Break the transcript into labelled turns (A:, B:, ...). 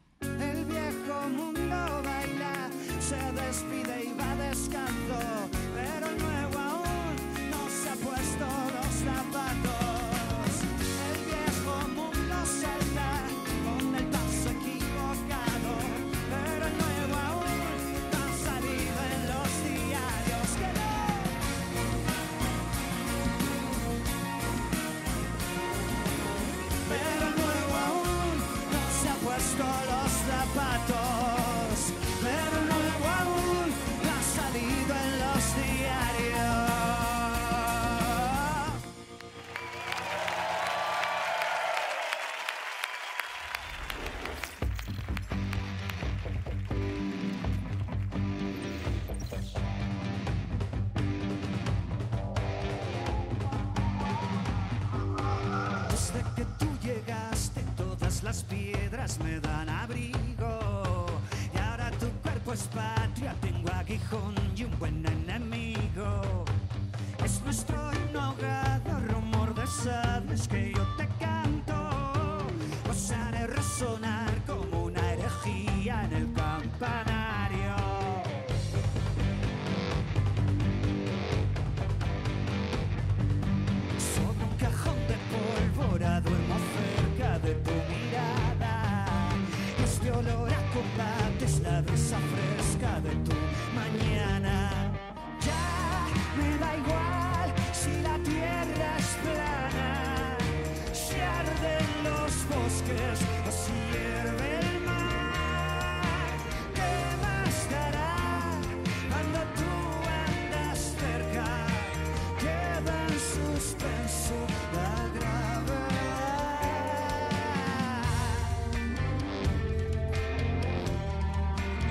A: El viejo mundo baila, se despide y va descalzo, pero el nuevo aún no se ha puesto los zapatos. El viejo mundo salta con el paso equivocado, pero el nuevo aún no ha salido en los diarios que no. Pero el nuevo aún no se ha puesto los zapatos. Pero el nuevo aún no ha salido en los diarios. Desde que tú llegaste, todas las piedras me dan abrigo. Y ahora tu cuerpo es patria, tengo aguijón y un buen enemigo. Es nuestro inhogado rumor de sabios que yo te canto. Os haré resonar como una herejía en el campanario. Sobre un cajón de pólvora duermo cerca de tu mirada. Y este olor a combate es la brisa fresca de tu mañana. Ya me da igual si la tierra es plana, si arden los bosques o si hierve el mar. ¿Qué más dará cuando tú andas cerca? queda en suspenso la gravedad.